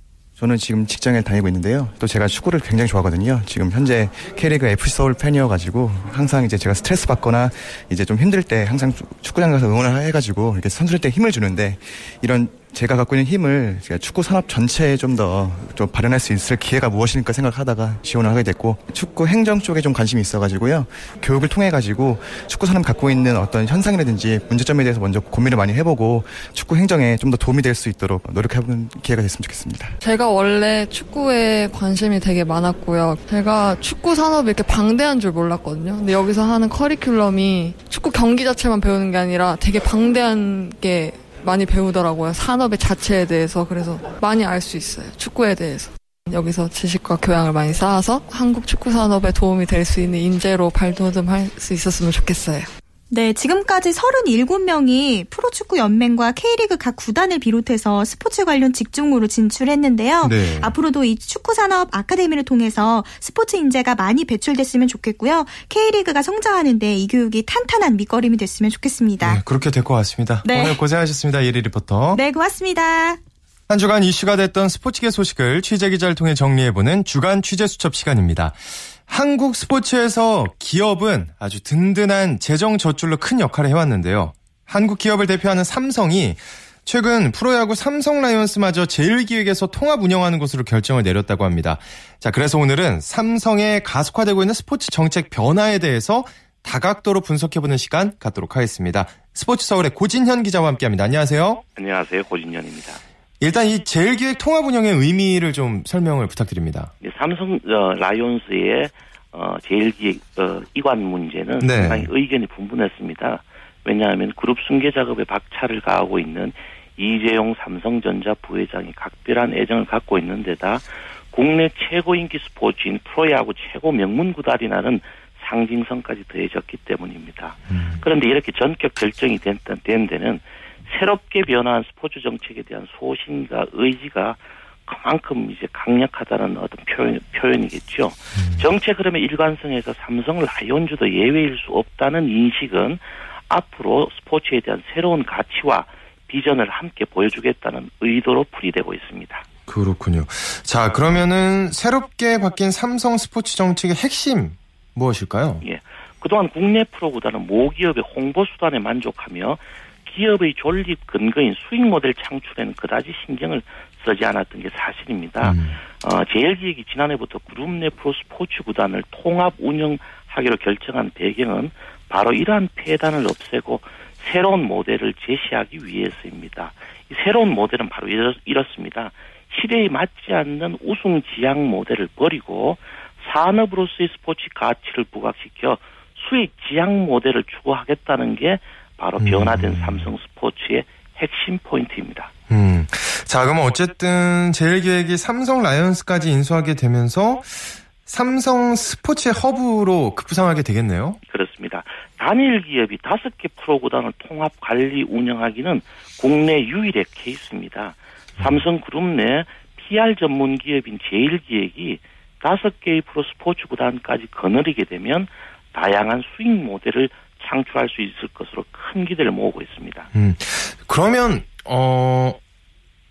저는 지금 직장에 다니고 있는데요. 또 제가 축구를 굉장히 좋아하거든요. 지금 현재 K리그 FC 서울 팬이어가지고 항상 이제 제가 스트레스 받거나 이제 좀 힘들 때 항상 축구장 가서 응원을 해가지고 이렇게 선수들 때 힘을 주는데 이런 제가 갖고 있는 힘을 축구 산업 전체에 좀 더좀 좀 발현할 수 있을 기회가 무엇일까 생각하다가 지원을 하게 됐고 축구 행정 쪽에 좀 관심이 있어가지고요 교육을 통해 가지고 축구 산업 갖고 있는 어떤 현상이라든지 문제점에 대해서 먼저 고민을 많이 해보고 축구 행정에 좀 더 도움이 될 수 있도록 노력해보는 기회가 됐으면 좋겠습니다. 제가 원래 축구에 관심이 되게 많았고요. 제가 축구 산업이 이렇게 방대한 줄 몰랐거든요. 근데 여기서 하는 커리큘럼이 축구 경기 자체만 배우는 게 아니라 되게 방대한 게 많이 배우더라고요. 산업의 자체에 대해서. 그래서 많이 알 수 있어요. 축구에 대해서. 여기서 지식과 교양을 많이 쌓아서 한국 축구 산업에 도움이 될 수 있는 인재로 발돋움할 수 있었으면 좋겠어요. 네, 지금까지 37명이 프로축구 연맹과 K리그 각 구단을 비롯해서 스포츠 관련 직종으로 진출했는데요. 네. 앞으로도 이 축구 산업 아카데미를 통해서 스포츠 인재가 많이 배출됐으면 좋겠고요. K리그가 성장하는데 이 교육이 탄탄한 밑거름이 됐으면 좋겠습니다. 네, 그렇게 될 것 같습니다. 네. 오늘 고생하셨습니다. 예리 리포터. 네, 고맙습니다. 한 주간 이슈가 됐던 스포츠계 소식을 취재 기자를 통해 정리해보는 주간 취재 수첩 시간입니다. 한국 스포츠에서 기업은 아주 든든한 재정 저출로 큰 역할을 해왔는데요. 한국 기업을 대표하는 삼성이 최근 프로야구 삼성 라이온스마저 제일기획에서 통합 운영하는 것으로 결정을 내렸다고 합니다. 자, 그래서 오늘은 삼성의 가속화되고 있는 스포츠 정책 변화에 대해서 다각도로 분석해보는 시간 갖도록 하겠습니다. 스포츠 서울의 고진현 기자와 함께합니다. 안녕하세요. 안녕하세요. 고진현입니다. 일단 이 제일기획 통합 운영의 의미를 좀 설명을 부탁드립니다. 삼성 어, 라이온스의 어, 제일기획 어, 이관 문제는 네. 상당히 의견이 분분했습니다. 왜냐하면 그룹 승계 작업에 박차를 가하고 있는 이재용 삼성전자 부회장이 각별한 애정을 갖고 있는 데다 국내 최고 인기 스포츠인 프로야구 최고 명문 구단이라는 상징성까지 더해졌기 때문입니다. 음. 그런데 이렇게 전격 결정이 된, 된 데는 새롭게 변화한 스포츠 정책에 대한 소신과 의지가 그만큼 이제 강력하다는 어떤 표현, 표현이겠죠. 음. 정책 흐름의 일관성에서 삼성 라이온즈도 예외일 수 없다는 인식은 앞으로 스포츠에 대한 새로운 가치와 비전을 함께 보여주겠다는 의도로 풀이되고 있습니다. 그렇군요. 자, 그러면은 새롭게 바뀐 삼성 스포츠 정책의 핵심 무엇일까요? 예. 그동안 국내 프로구단은 모기업의 홍보 수단에 만족하며 기업의 존립 근거인 수익 모델 창출에는 그다지 신경을 쓰지 않았던 게 사실입니다. 음. 어, 제일기획이 지난해부터 그룹 내 프로 스포츠 구단을 통합 운영하기로 결정한 배경은 바로 이러한 폐단을 없애고 새로운 모델을 제시하기 위해서입니다. 이 새로운 모델은 바로 이렇습니다. 시대에 맞지 않는 우승 지향 모델을 버리고 산업으로서의 스포츠 가치를 부각시켜 수익 지향 모델을 추구하겠다는 게 바로 변화된 음. 삼성 스포츠의 핵심 포인트입니다. 음. 자, 그럼 어쨌든 제일기획이 삼성 라이언스까지 인수하게 되면서 삼성 스포츠의 허브로 급부상하게 되겠네요. 그렇습니다. 단일 기업이 다섯 개 프로구단을 통합 관리 운영하기는 국내 유일의 케이스입니다. 삼성그룹 내 PR 전문 기업인 제일기획이 다섯 개의 프로 스포츠 구단까지 거느리게 되면 다양한 수익 모델을 창출할 수 있을 것으로 큰 기대를 모으고 있습니다. 음, 그러면 어